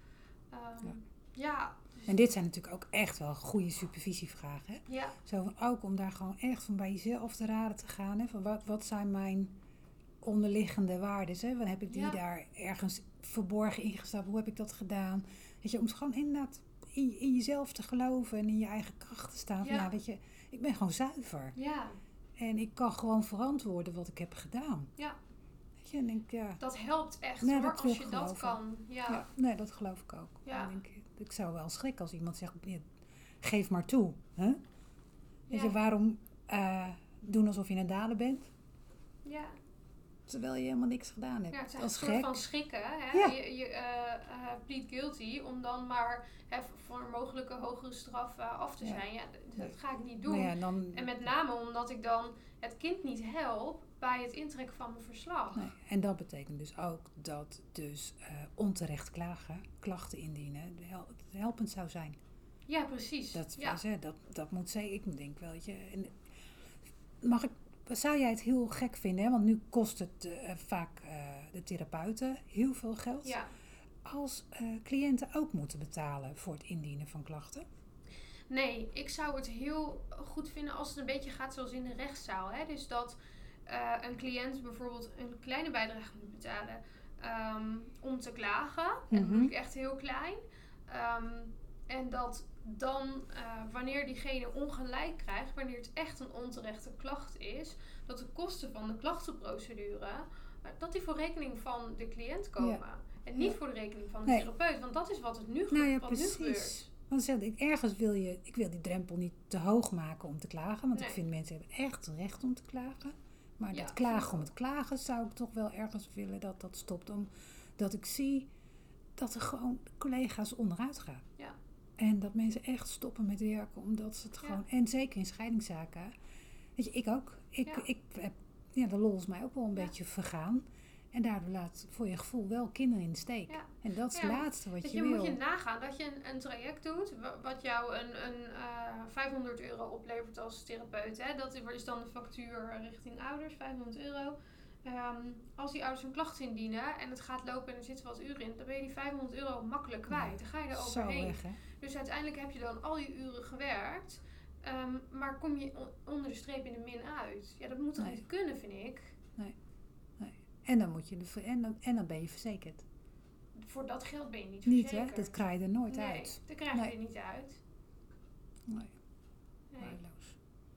Ehm, Ja. En dit zijn natuurlijk ook echt wel goede supervisievragen. Hè? ja, Zo ook om daar gewoon echt van bij jezelf te raden te gaan. Hè? Van wat, wat zijn mijn onderliggende waarden? Hè? Wat heb ik die Ja. daar ergens verborgen ingestapt? Hoe heb ik dat gedaan? Weet je, om gewoon inderdaad in, in jezelf te geloven en in je eigen kracht te staan. Van, Ja. ja, weet je, ik ben gewoon zuiver. ja, En ik kan gewoon verantwoorden wat ik heb gedaan. ja, Weet je, en ik, ja, dat helpt echt hoor, als je dat kan. Ja, ja. nee, dat geloof ik ook. Ja. En Ik, ik zou wel schrikken als iemand zegt, geef maar toe. Hè? Weet je, waarom eh, doen alsof je een dader bent? ja. Terwijl je helemaal niks gedaan hebt. Ja, het is een soort gek. van schrikken. Hè? Ja. Je, je eh, eh, plead guilty om dan maar hè, voor een mogelijke hogere straf af te zijn. Ja, dat Nee. ga ik niet doen. Nou dan, En met name omdat ik dan het kind niet help bij het intrekken van mijn verslag. nee. En dat betekent dus ook dat dus eh, onterecht klagen, klachten indienen, hel- helpend zou zijn. Ja, precies. Dat, ja. was, hè, dat, dat moet zeker, ik denk wel, je. En, mag ik, zou jij het heel gek vinden, hè? want nu kost het eh, vaak eh, de therapeuten heel veel geld. ja. Als cliënten ook moeten betalen voor het indienen van klachten. Nee, ik zou het heel goed vinden als het een beetje gaat zoals in de rechtszaal. Hè? Dus dat eh, een cliënt bijvoorbeeld een kleine bijdrage moet betalen ehm, om te klagen. En dat bedoel ik echt heel klein. Ehm, en dat dan, eh, wanneer diegene ongelijk krijgt, wanneer het echt een onterechte klacht is, dat de kosten van de klachtenprocedure, eh, dat die voor rekening van de cliënt komen. En niet Ja. voor de rekening van de Nee. therapeut. Want dat is wat, het nu, Nou ja, wat nu gebeurt. Want ik, ergens wil je, ik wil die drempel niet te hoog maken om te klagen. Want ik vind mensen hebben echt recht om te klagen. Maar Ja, dat klagen om het klagen zou ik toch wel ergens willen dat dat stopt. Omdat ik zie dat er gewoon collega's onderuit gaan. Ja. En dat mensen echt stoppen met werken omdat ze het Ja. gewoon... En zeker in scheidingszaken. Weet je, ik ook. Ik, ik heb, ja, de lol is mij ook wel een beetje vergaan. En daardoor laat voor je gevoel wel kinderen in de steek. Ja. En dat is Ja, het laatste wat je, je, wil. moet je nagaan dat je een, een traject doet wa- wat jou een, een eh, 500 euro oplevert als therapeut. Hè? Dat is dan de factuur richting ouders, 500 euro. Ehm, als die ouders een klacht indienen en het gaat lopen en er zitten wat uren in, dan ben je die 500 euro makkelijk kwijt. Dan ga je er overheen. weg? Dus uiteindelijk heb je dan al je uren gewerkt, ehm, maar kom je on- onder de streep in de min uit. Ja, dat moet toch Nee. niet kunnen, vind ik. En dan, moet je de, en, dan, en dan ben je verzekerd. Voor dat geld ben je niet Niet, hè? verzekerd. Dat krijg je er nooit nee, uit. dat krijg Nee. je er niet uit. Nee, Nee.